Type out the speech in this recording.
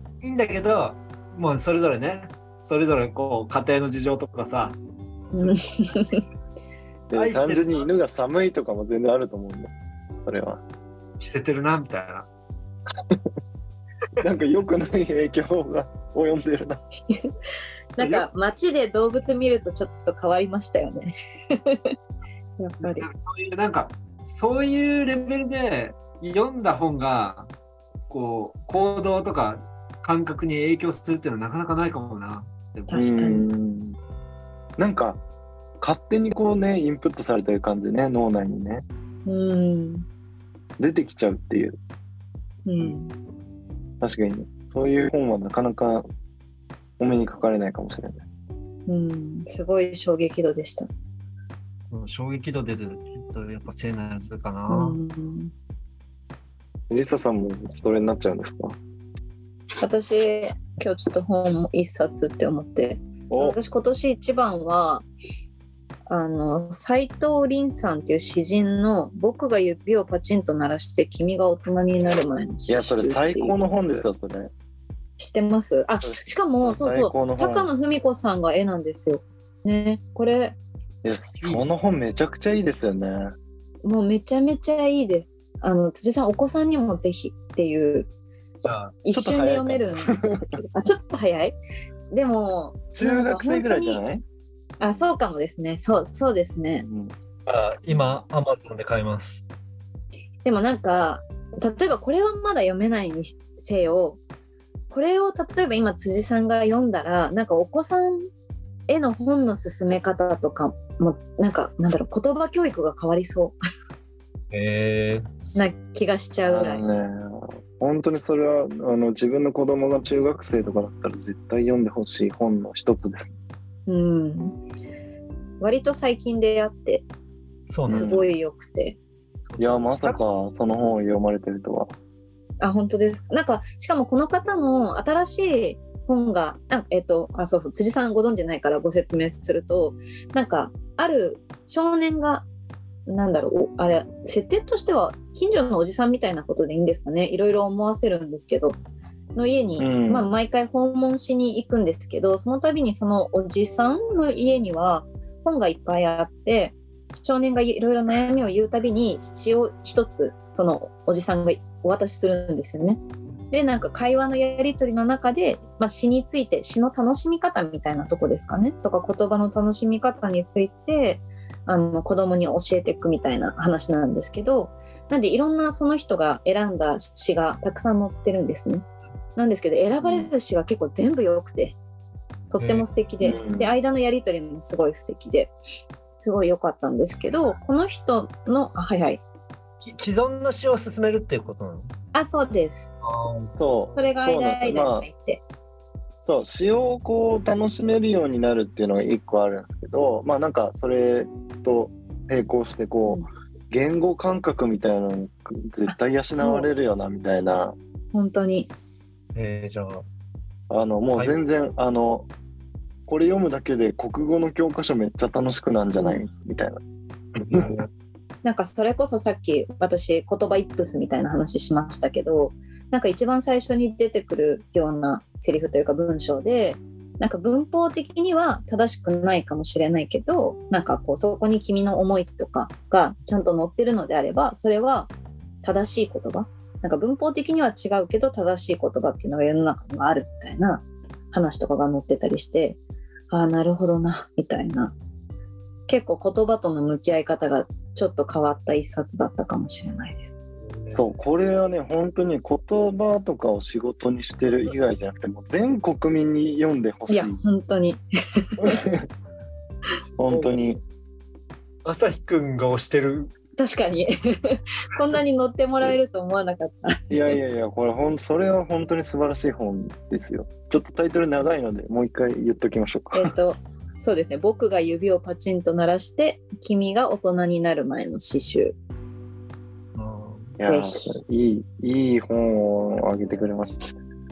いいんだけどもうそれぞれねそれぞれこう家庭の事情とかさうんで愛してる単純に犬が寒いとかも全然あると思うんだ。それは。着せてるなみたいななんか良くない影響が及んでるな。なんか街で動物見るとちょっと変わりました よね。やっぱりな。んかそういうなんかそういうレベルで読んだ本がこう行動とか感覚に影響するっていうのはなかなかないかもな。でも確かにに。なんか勝手にこうねインプットされてる感じね脳内にねうん。出てきちゃうっていううん。確かにそういう本はなかなかお目にかかれないかもしれない。うん。すごい衝撃度でした。その衝撃度出てるとやっぱ聖なやつかな。うん。リサさんもストレになっちゃうんですか私今日ちょっと本一冊って思ってお私今年一番はあの斉藤凛さんっていう詩人の「僕が指をパチンと鳴らして君が大人になる前の詩いや、それ最高の本ですよよ、それ。知ってますあそうしかもそう最そ高の本う高野文子さんが絵なんですよねこれいや、その本めちゃくちゃいいですよね。もうめちゃめちゃいいですあの辻さんお子さんにもぜひっていうじゃあ、一瞬で読めるんですけどあちょっと早いでも中学生ぐらいじゃんかない本当にあそうかもですねそうそうですねうんあ今、アマゾンで買います。でもなんか例えばこれはまだ読めないにせよこれを例えば今辻さんが読んだらなんかお子さんへの本の進め方とかもなんかなんだろう言葉教育が変わりそえう な気がしちゃうぐらあい。のね、本当にそれはあの自分の子供が中学生とかだったら絶対読んでほしい本の一つです。うん割と最近出会ってー、そうなんすだごい良くて、いやまさかその本を読まれてるとは。あ本当ですかなんかしかもこの方の新しい本があえっ、とあそうそう辻さんご存じないからご説明するとなんかある少年がなんだろうおあれ設定としては近所のおじさんみたいなことでいいんですかねいろいろ思わせるんですけどの家に、うんまあ、毎回訪問しに行くんですけどその度にそのおじさんの家には本がいっぱいあって少年がいろいろ悩みを言うたびに詩を一つそのおじさんがお渡しするんですよね。でなんか会話のやり取りの中で、まあ、詩について詩の楽しみ方みたいなとこですかねとか言葉の楽しみ方についてあの子供に教えていくみたいな話なんですけどなんでいろんなその人が選んだ詩がたくさん載ってるんですね。なんですけど選ばれる詩は結構全部良くてとっても素敵で、うんで間のやり取りもすごい素敵ですごい良かったんですけどこの人のあはいはいき既存の詩を進めるっていうことなのあそうですあーそう。それがそう間なんですよ間に入って。そう詩をこう楽しめるようになるっていうのが一個あるんですけどまあなんかそれと並行してこう、うん言語感覚みたいなのに絶対養われるよなみたいな本当にえー、じゃあ、あのもう全然、あのこれ読むだけで国語の教科書めっちゃ楽しくなんじゃないみたいな。なんかそれこそさっき私言葉イップスみたいな話しましたけどなんか一番最初に出てくるようなセリフというか文章でなんか文法的には正しくないかもしれないけどなんかこうそこに君の思いとかがちゃんと載ってるのであればそれは正しい言葉なんか文法的には違うけど正しい言葉っていうのが世の中にはあるみたいな話とかが載ってたりしてああなるほどなみたいな結構言葉との向き合い方がちょっと変わった一冊だったかもしれないです。そうこれはね本当に言葉とかを仕事にしてる以外じゃなくてもう全国民に読んでほいしいや、本当に。 本当に朝日くんが推してる。確かに。 こんなに乗ってもらえると思わなかった。いやいやいやこれほんそれは本当に素晴らしい本ですよちょっとタイトル長いのでもう一回言っときましょうか、えっと、そうですね。僕が指をパチンと鳴らして、君が大人になる前の詩集。うんいやぜひいいいい本をあげてくれました